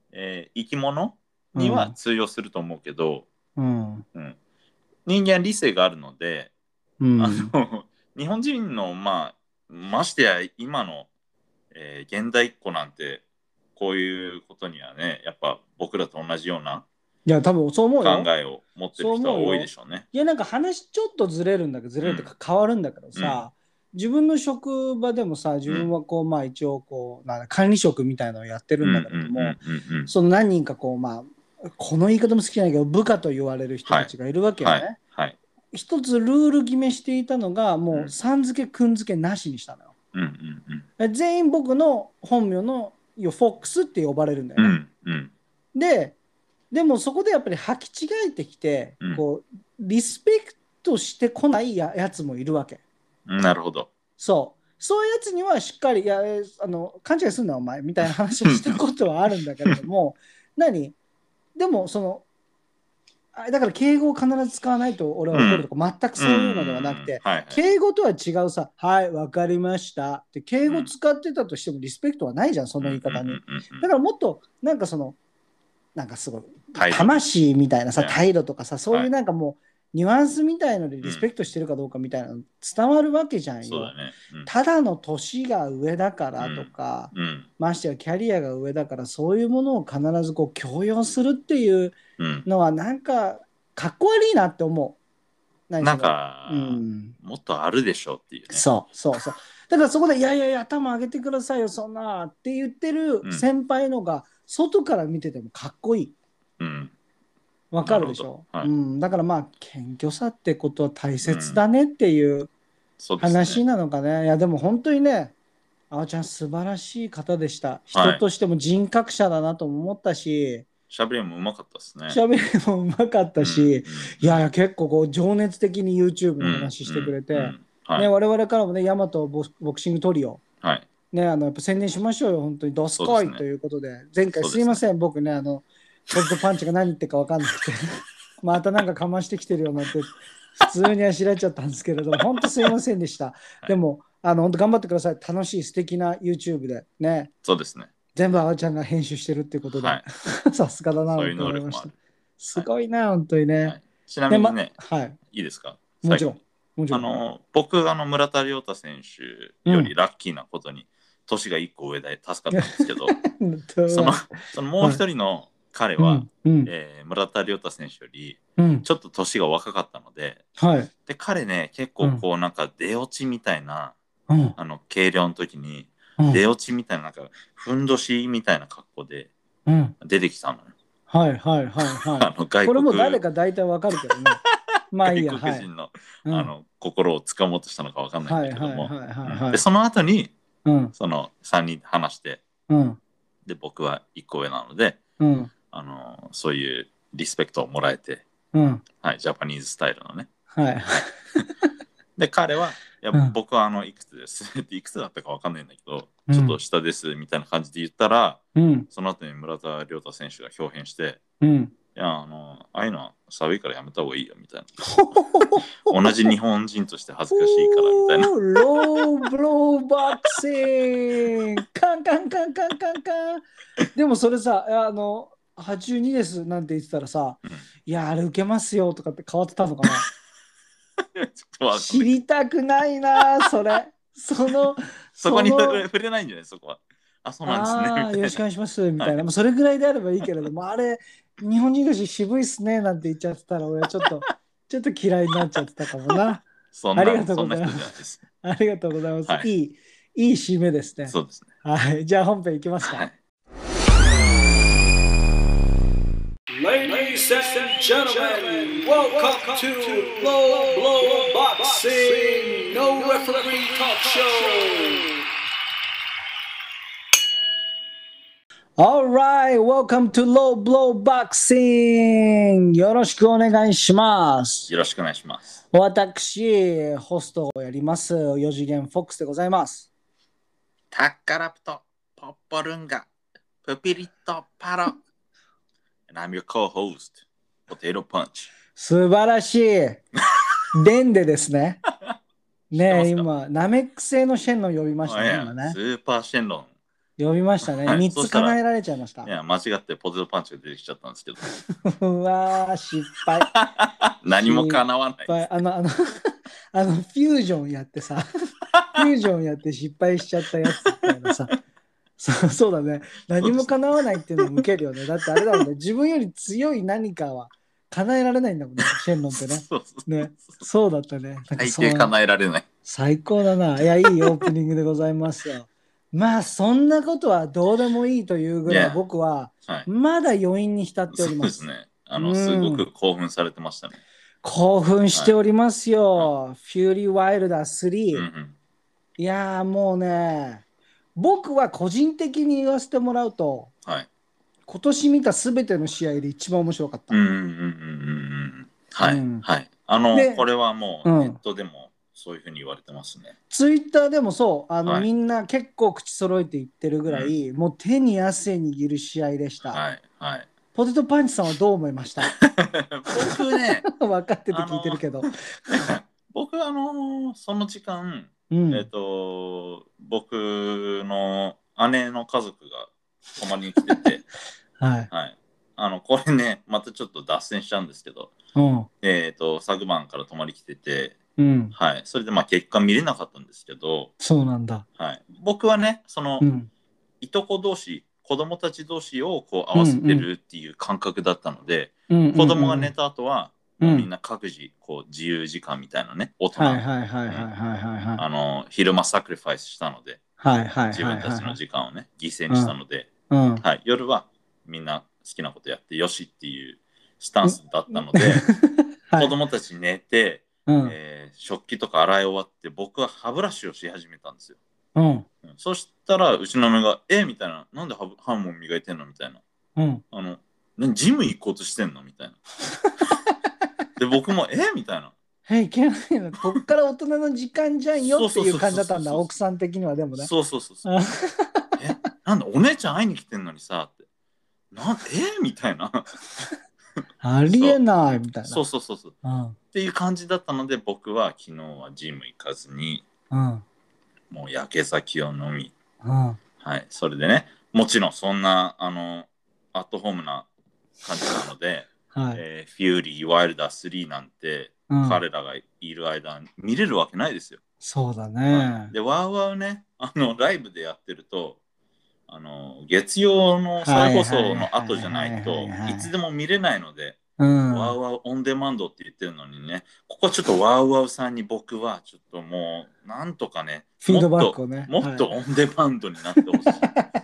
えー生き物には通用すると思うけど、うん。人間は理性があるので、うん。 あの日本人のまあましてや今の、えー現代っ子なんてこういうことにはねやっぱ僕らと同じようないや、多分そう思う考よ。えを持ってる人は多いでしょうね。いや、なんか話ちょっとずれるんだけど、ずれるとか変わるんだけどさ、自分の職場でもさ、自分はこう、まあ一応こう、なんだ管理職みたいなのをやってるんだけれども、うんうんその何人かこう、まあ、この言い方も好きじゃないけど、部下と言われる人たちがいるわけよね。はいはい。一つルール決めしていたのが、もうう、んさん付け、くん付けなしにしたのよ。うんうん全員僕の本名のよフォックスって呼ばれるんだようね。んうんででもそこでやっぱり履き違えてきて、うんこうリスペクトしてこないややつもいるわけうん。なるほど。そうそういうやつにはしっかりいやえーあの勘違いすんなお前みたいな話をしたことはあるんだけれど も何でもそのあだから敬語を必ず使わないと俺は怒るとか、全くそういうのではなくて、うんはいはい敬語とは違うさ「はいわかりました」って敬語使ってたとしてもリスペクトはないじゃんその言い方うんうにん。うんうだんからもっとなんかそのなんかすごい態度魂みたいなさね態度とかさそういはういなんかもうニュアンスみたいのでリスペクトしてるかどうかみたいなの伝わるわけじゃんそうよだ。ね。ただの年が上だからとか、うんうんましてやキャリアが上だからそういうものを必ずこう強要するっていううんのはなんかかっこ悪いなって思う。何しろなん、かうん、もっとあるでしょうっていうね。そうそうそう。だからそこで「いやいやいや頭上げてくださいよそんな」って言ってるうん先輩のが外から見ててもかっこいい。うんわかるでしょ、なるほどはいうん、だからまあ謙虚さってことは大切だねっていうそうですね話なのかね、いやでも本当にねあおちゃん素晴らしい方でしたはい人としても人格者だなとも思ったし喋りもうまかったですね。喋、りもうまかったし、うんいやいや結構こう情熱的に YouTube うんの話してくれて、うんうんはいね、我々からもね大和ボボクシングトリオはい。ね、あのやっぱ宣伝しましょうよ、本当に、どすこそうでいすねということで、前回そうですすいねません、僕ね、あの、ポッドパンチが何言ってるか分かんなくて、 またなんかかましてきてるようになって、普通にあしらっちゃったんですけれども、本当すいませんでした。いでも、あの、本当頑張ってください。楽しい、素敵な YouTube で、ね、そうですね。全部あわちゃんが編集してるってことで、はい さすがだなとそういう思い能力まもしあたる。。すごいな、本当にね。はいちなみにね、はい、いいですかもちろん。。もちろ最後あん。 の、僕、あの、村田亮太選手よりラッキーなことに、年が一個上で助かったんです けど、その、そのもう一人の彼うは、ん、うん、えー村田亮太選手より、うん、ちょっと年が若かったので、はい、で、彼ね、結構こう、なんか出落ちみたいな、うん、あの、軽量の時に、うん出落ちみたいな、なんか、ふんどしみたいな格好でうん、出てきたのよ。はい、はい、はい、はい。あの、 外国これもう誰か大体わかるけ どね。まあいいや、外は国い。人のうんあの心をつかもうとしたのかわかんないはんいだけはどいも、はいはいはいで。その後にうんその3人で話してうんで僕は1個上なのでうんあのそういうリスペクトをもらえて、うんはい、ジャパニーズスタイルのねはい。で彼はいや、うん僕はあのいくつです っていくつだったかわかんないんだけど、うんちょっと下ですみたいな感じで言ったらうんその後に村田亮太選手が表変してうん。いやあのああいうのは寒いからやめた方がいいよみたい な同じ日本人として恥ずかしいからみたいなおーローブローボクシングカンカンカンカンカンカン。でもそれさ、あの、82ですなんて言ってたらさ、うんいや、あれ受けますよとかって変わってたの かちょっとわなかんない知りたくないな、それ。その、そこにその触れ触れないんじゃないそこは。あ、そうなんですね。みああたいー、なよろしくお願いします、みたいな。もうそれぐらいであればいいけれども、あれ、日本人だし渋いっすね、なんて言っちゃってたら、俺はちょっと、 ちょっと嫌いになっちゃってたかもな。そんなありがとうそごんざない人ますじゃないです。ありがとうございます。はいい、いい、い締めですね。そうですね。はい。じゃあ本編いきますか。はい。 Ladies and gentlemen, welcome to Low Blow Boxing No Referee Talk Show. All right, welcome to Low Blow Boxing! よろしくお願いします。よろしくお願いします。私、ホストをやります、四次元フォックスでございます。タッカラプト、ポッポルンガ、プピリット、パロ。And I'm your co-host, Potato Punch. 素晴らしい。 デンデですね。ねえ、知って今、ナメック星のシェンロン呼びましたいね、や今ねス。ーパーシェンロ呼びましたね。はい3そつしたら叶えられちゃいましたン。い。や、間違ってポテトパンチが出てきちゃったんですけど、 うわー、失敗。失何も叶わない。敗。あの、 あの、あの、フュージョンやってさ、フュージョンやって失敗しちゃったやつみたいなさ。 そうそうだね。何も叶わないっていうのも受けるよね。だってあれだもんね。自分より強い何かは叶えられないんだもんね。シェンロンってね。そうそうね。そうだったね。なんか最そう低叶えられない。最高だな。いや、いいオープニングでございますよ。まあ、そんなことはどうでもいいというぐらい、 Yeah. 僕ははい。まだ余韻に浸っておそりうま。ですすね。あうの、んすごく興奮されてましたね。興奮しておりますよ。フューリーワイルダーうん3。うん。いやー、もうね、僕は個人的に言わせてもらうと、はい。今年見たすべての試合で一番面白かった。うんうんうんうんうん。はい、うんはい。あので、これはもううんネットでもそういうふうに言われてますね。ツイッターでもそう、あの、はいみんな結構口揃えて言ってるぐらい、もう手に汗握る試合でした。はい、はい。ポテトパンチさんはどう思いま した僕ね、 分かってて聞いてるけど。僕あのーその時間、うん、えっ、と、僕の姉の家族が泊まりに来 てて、はい。はい。あの、これね、またちょっと脱線しちゃうんですけど、うん。えっ、と、昨晩から泊まり来てて、うん。はい。それでまあ結果見れなかったんですけど、そうなんだ。はい。僕はね、その、うん。いとこ同士子供たち同士をこう合わせてるっていう感覚だったので、うん子供が寝。た後は、うんもうみんな各自こう自由時間みたいなね大人、はいはいはいはいはいはいはあの昼間サクリファイスしたのでい。はいはいはいはい。自分たちの時間をね犠牲にしたので、うん。はい、夜はみんな好きなことやってよしっていうスタンスだったので、 はい子供たち寝て、うん。えー食器とか洗い終わって僕は歯ブラシをし始めたんですよ。うん。うんそしたらうちの嫁が「えみたいな「なんで歯ぶ歯も磨いてんの?」みたいな。うん。あの、何ジム行こうとしてんのみたいな。で、僕も、えみたいな。え、いけないな。こっから大人の時間じゃんよっていう感じだったんだ、そうそうそうそう奥さん的にはでもね。そうそうそうそう。え、なんだ、お姉ちゃん会いに来てんのにさ、って。なんえみたいな。ありえないみたいな。そうそうそうそう。うん。っていう感じだったので、僕は昨日はジム行かずに、うん。もう焼け酒を飲み、うん。はい、それでね、もちろんそんな、あの、アットホームな感じなので、はい。えーフューリー、ワイルダー3なんて、うん。彼らがいる間、見れるわけないですよ。そうだはねい。で、ワウワウね、あの、ライブでやってると、あの、月曜の再放送の後じゃないはといはいはいはいはいいつでも見れないので、うん。ワウワウオンデマンドって言ってるのにね、ここはちょっとワウワウさんに僕はちょっともう、なんとかね、フィードバックをね。もっともっとはい。オンデマンドになってほし